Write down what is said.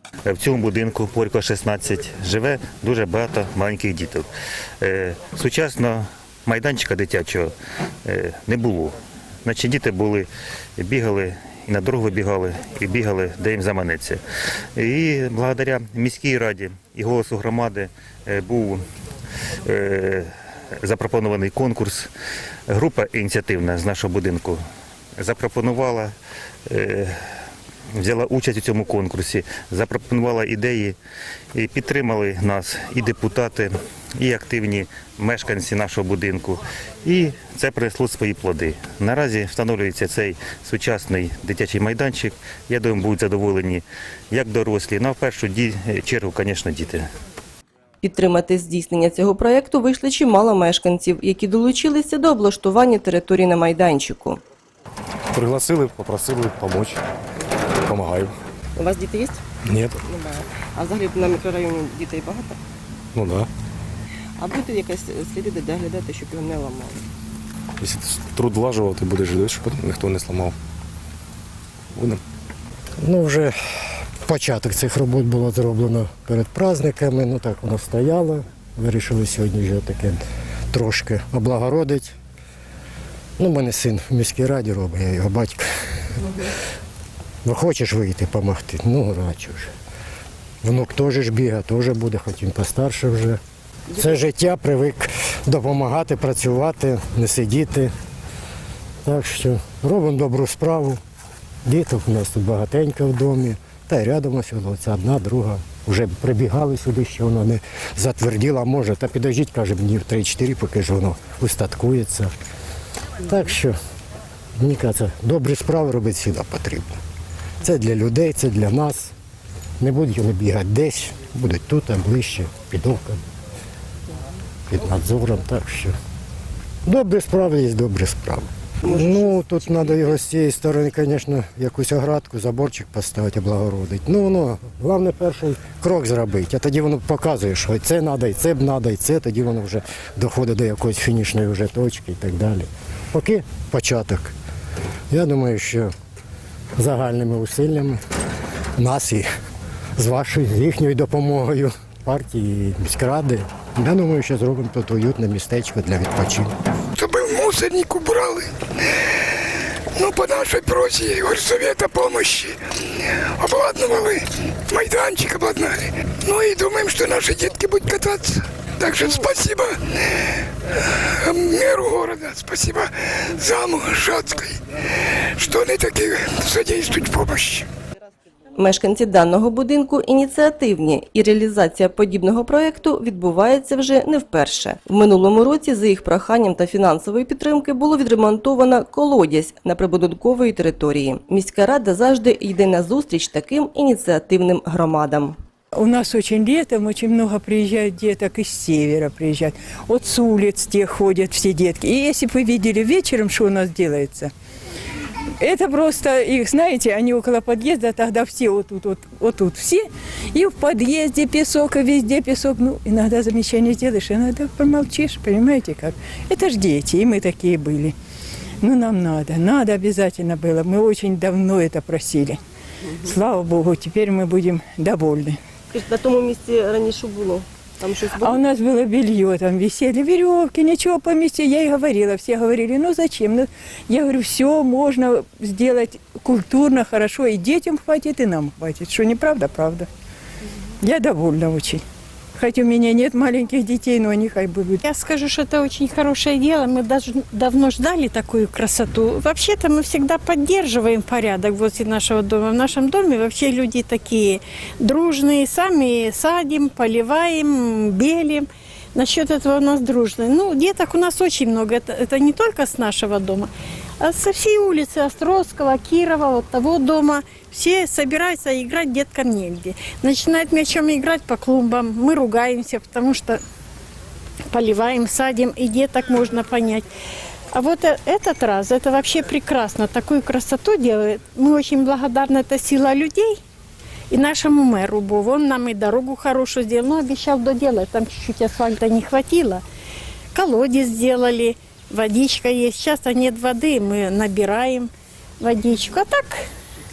В цьому будинку Порько 16 живе дуже багато маленьких діток. Е, Сучасно майданчика дитячого е, не було. Значить, діти бігали на дорогу вибігали, і бігали, де їм заманеться. І благодаря міській раді і голосу громади е, був е, запропонований конкурс. Група ініціативна з нашого будинку запропонувала е, взяла участь у цьому конкурсі, запропонувала ідеї і підтримали нас і депутати, і активні мешканці нашого будинку. І це принесло свої плоди. Наразі встановлюється цей сучасний дитячий майданчик. Я думаю, будуть задоволені як дорослі, на в першу чергу, звісно, діти. Підтримати здійснення цього проєкту вийшли чимало мешканців, які долучилися до облаштування території на майданчику. Пригласили, попросили допомогти. Помагаю. У вас діти є? Нет. Немає. А взагалі на мікрорайоні дітей багато? Ну да. А будете якось слідити, доглядати, щоб його не ламали? Якщо ти труд влажувати, будеш ждати, щоб ніхто не зламав. Будемо. Ну, вже початок цих робот було зроблено перед праздниками, ну так воно стояло. Вирішили сьогодні вже таке трошки облагородити. Ну, у мене син в міській раді робить, я його батько. Ну, хочеш вийти допомогти? Ну, радше вже. Внук теж ж бігає, теж буде, хоч він постарше вже. Це життя привик допомагати, працювати, не сидіти. Так що робимо добру справу. Діток у нас тут багатенько в домі, та й рядом ось це одна, друга. Вже прибігали сюди, що воно не затверділо, може, та підождіть, каже, днів 3-4, поки ж воно устаткується. Так що, мені кажеться, добрі справи робити завжди потрібно. Це для людей, це для нас. Не будуть вони бігати десь, будуть тут, а ближче, під оком, під надзором. Так що добрі справи є добрі справи. Ну, тут треба його з цієї сторони, звісно, якусь оградку, заборчик поставити, облагородити. Ну, воно, головне перший крок зробити, а тоді воно показує, що це треба, і це б треба, і це, тоді воно вже доходить до якоїсь фінішної вже точки і так далі. Поки початок. Я думаю, що загальними усиллями нас і з вашою, з їхньою допомогою партії, міськради, я думаю, що зробимо тут уютне містечко для відпочинку. Тоби ми в мусорнику брали. Ну, по нашій просі горсовета помощи обладнували, майданчик обладнали. Ну і думаємо, що наші дітки будуть кататися. Так що спасіба е, меру города, спасибо заму Шацкой, що вони такие содействуют помощи. Мешканці даного будинку ініціативні, і реалізація подібного проєкту відбувається вже не вперше. В минулому році за їх проханням та фінансової підтримки було відремонтовано колодязь на прибудинкової території. Міська рада завжди йде на зустріч таким ініціативним громадам. У нас очень летом очень много приезжают деток из севера приезжают. Вот с улиц те ходят все детки. И если бы вы видели вечером, что у нас делается, Это просто их, знаете, они около подъезда, тогда все вот тут, вот, вот тут все. И в подъезде песок, и везде песок. Ну, иногда замечание сделаешь, иногда промолчишь, понимаете как. Это же дети, и мы такие были. Ну, нам надо, надо обязательно было. Мы очень давно это просили. Слава Богу, теперь мы будем довольны. На тому місці раніше було. Там щось А у нас было белье, там висели веревки, ничего поместить. Я и говорила, все говорили, ну зачем? Ну, я говорю, все можно сделать культурно, хорошо, и детям хватит, и нам хватит. Что неправда, правда. Я довольна очень. Хоть у меня нет маленьких детей, но они хоть бы будут. Я скажу, что это очень хорошее дело. Мы даже давно ждали такую красоту. Вообще-то мы всегда поддерживаем порядок возле нашего дома. В нашем доме вообще люди такие дружные. Сами садим, поливаем, белим. Насчет этого у нас дружные. Ну, деток у нас очень много. Это, это не только с нашего дома. А со всей улицы Островского, Кирова, вот того дома. Все собираются играть деткам негде. Начинают мячом играть по клумбам. Мы ругаемся, потому что поливаем, садим, и деток можно понять. А вот э- этот раз, это вообще прекрасно, такую красоту делает. Мы очень благодарны, это сила людей. И нашему мэру был. Он нам и дорогу хорошую сделал. Ну, обещал доделать. Там чуть-чуть асфальта не хватило. Колодец сделали, водичка есть. Часто нет воды, мы набираем водичку. А так,